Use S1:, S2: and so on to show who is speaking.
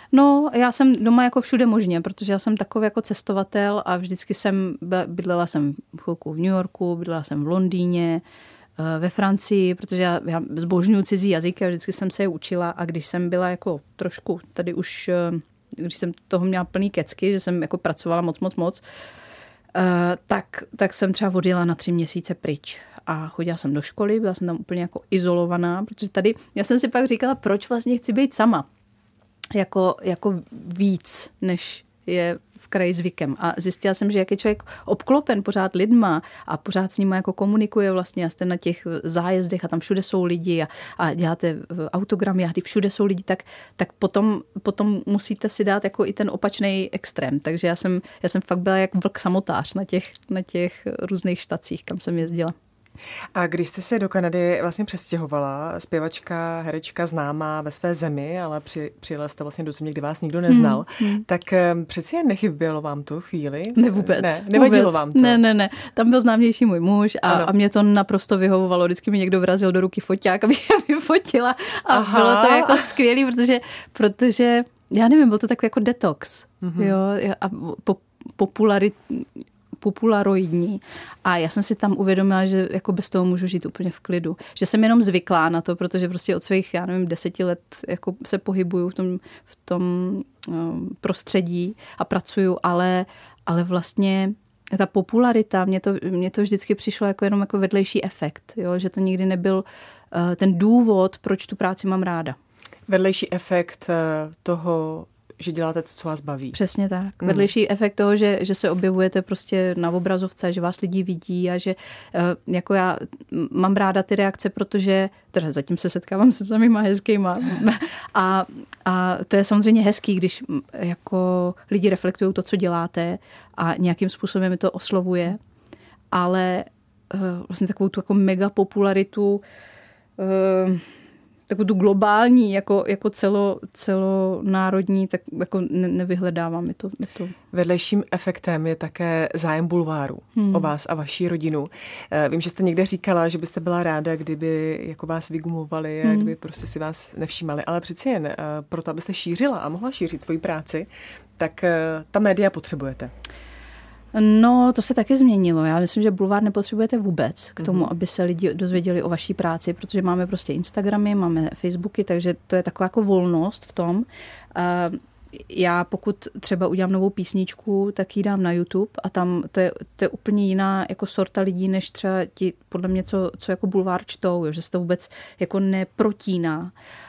S1: No, já jsem doma jako všude možně, protože já jsem takový jako cestovatel a vždycky jsem, bydlela jsem v chvilku v New Yorku, bydlela jsem v Londýně, Eh, ve Francii, protože já, já zbožňuji cizí jazyky a vždycky jsem se je učila a když jsem byla jako trošku tady už, eh, když jsem toho měla plný kecky, že jsem jako pracovala moc, moc, moc, eh, tak, tak jsem třeba odjela na tři měsíce pryč a chodila jsem do školy, byla jsem tam úplně jako izolovaná, protože tady, já jsem si pak říkala, proč vlastně chci být sama. Jako, jako víc, než je v kraji zvykem. A zjistila jsem, že jak je člověk obklopen pořád lidma a pořád s nimi jako komunikuje vlastně a jste na těch zájezdech a tam všude jsou lidi a, a děláte autogramy a kdy všude jsou lidi, tak, tak potom, potom musíte si dát jako i ten opačný extrém. Takže já jsem, já jsem fakt byla jak vlk samotář na těch, na těch různých štacích, kam jsem jezdila.
S2: A když jste se do Kanady vlastně přestěhovala, zpěvačka, herečka známá ve své zemi, ale při, přijela jste vlastně do země, kde vás nikdo neznal, hmm, hmm. tak um, přeci jen nechybělo vám to chvíli?
S1: Ne vůbec.
S2: Ne, nevadilo
S1: vůbec.
S2: vám to?
S1: Ne, ne, ne. Tam byl známější můj muž a, a mě to naprosto vyhovovalo. Vždycky mi někdo vrazil do ruky foťák, aby je vyfotila a Aha. bylo to jako skvělé, protože, protože já nevím, byl to takový jako detox. Mm-hmm. Jo, a po, popularit, popularoidní. A já jsem si tam uvědomila, že jako bez toho můžu žít úplně v klidu. Že jsem jenom zvyklá na to, protože prostě od svých, já nevím, deseti let jako se pohybuju v tom, v tom um, prostředí a pracuju, ale, ale vlastně ta popularita, mně to, mně to vždycky přišlo jako jenom jako vedlejší efekt, jo? že to nikdy nebyl uh, ten důvod, proč tu práci mám ráda.
S2: Vedlejší efekt uh, toho že děláte to, co vás baví.
S1: Přesně tak. Mm. Vedlejší efekt toho, že, že se objevujete prostě na obrazovce, že vás lidi vidí a že eh, jako já mám ráda ty reakce, protože teda zatím se setkávám se samýma hezkýma a, a to je samozřejmě hezký, když jako lidi reflektují to, co děláte a nějakým způsobem mi to oslovuje, ale eh, vlastně takovou tu jako mega popularitu uh, takovou tu globální, jako, jako celo, celonárodní, tak jako ne, nevyhledávám. Je to, je to...
S2: Vedlejším efektem je také zájem bulváru hmm. o vás a vaší rodinu. Eh, vím, že jste někde říkala, že byste byla ráda, kdyby jako vás vygumovali a hmm. kdyby prostě si vás nevšímali, ale přeci jen eh, proto, abyste šířila a mohla šířit svoji práci, tak eh, ta média potřebujete.
S1: No, to se taky změnilo. Já myslím, že bulvár nepotřebujete vůbec k tomu, mm-hmm. aby se lidi dozvěděli o vaší práci, protože máme prostě Instagramy, máme Facebooky, takže to je taková jako volnost v tom. Já pokud třeba udělám novou písničku, tak ji dám na YouTube a tam to je, to je úplně jiná jako sorta lidí, než třeba ti podle mě, co, co jako bulvár čtou, jo, že se to vůbec jako neprotíná.